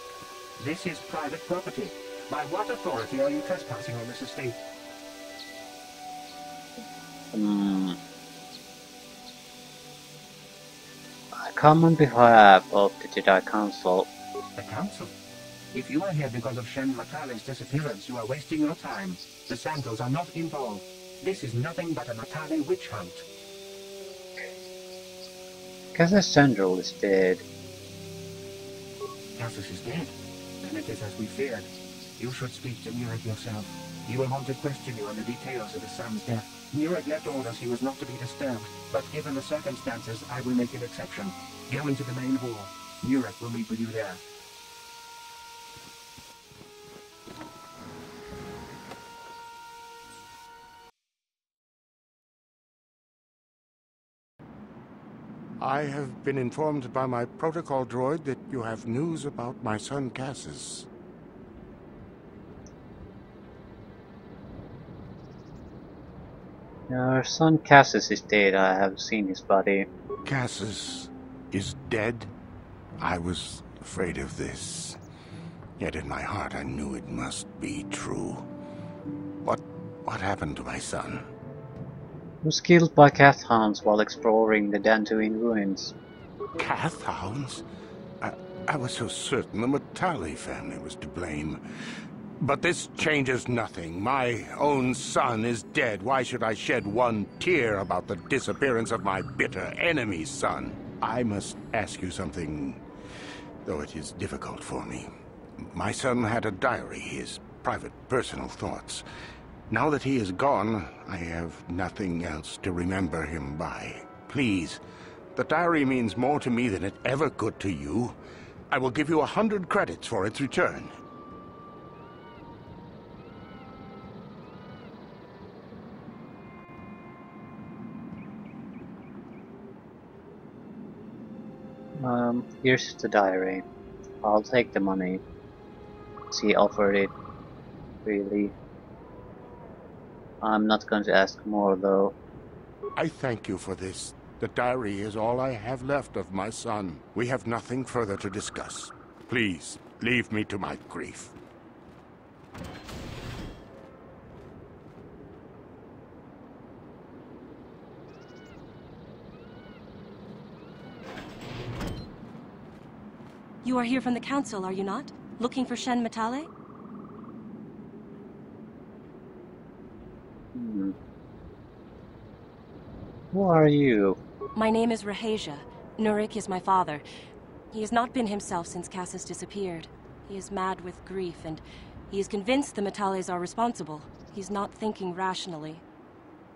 This is private property. By what authority are you trespassing on this estate? Hmm. I come on behalf of the Jedi Council. The council? If you are here because of Shen Matale's disappearance, you are wasting your time. The Sandrals are not involved. This is nothing but a Matale witch hunt. Cassandra is dead. Casus is dead. Then it is as we feared. You should speak to Nurik yourself. He will want to question you on the details of his son's death. Nurik left orders he was not to be disturbed, but given the circumstances, I will make an exception. Go into the main hall. Nurik will meet with you there. I have been informed by my protocol droid that you have news about my son Casus. Your uh, son Casus is dead. I have seen his body. Casus is dead? I was afraid of this. Yet in my heart I knew it must be true. What what happened to my son? Was killed by kath hounds while exploring the Dantooine ruins. Kath hounds? I, I was so certain the Matale family was to blame. But this changes nothing. My own son is dead. Why should I shed one tear about the disappearance of my bitter enemy's son? I must ask you something, though it is difficult for me. My son had a diary, his private personal thoughts. Now that he is gone, I have nothing else to remember him by. Please, the diary means more to me than it ever could to you. I will give you a hundred credits for its return. Um, here's the diary. I'll take the money. She offered it. Really. I'm not going to ask more though. I thank you for this. The diary is all I have left of my son. We have nothing further to discuss. Please, leave me to my grief. You are here from the Council, are you not? Looking for Shen Matale? Who are you? My name is Rahasia. Nurik is my father. He has not been himself since Casus disappeared. He is mad with grief, and he is convinced the Matales are responsible. He's not thinking rationally.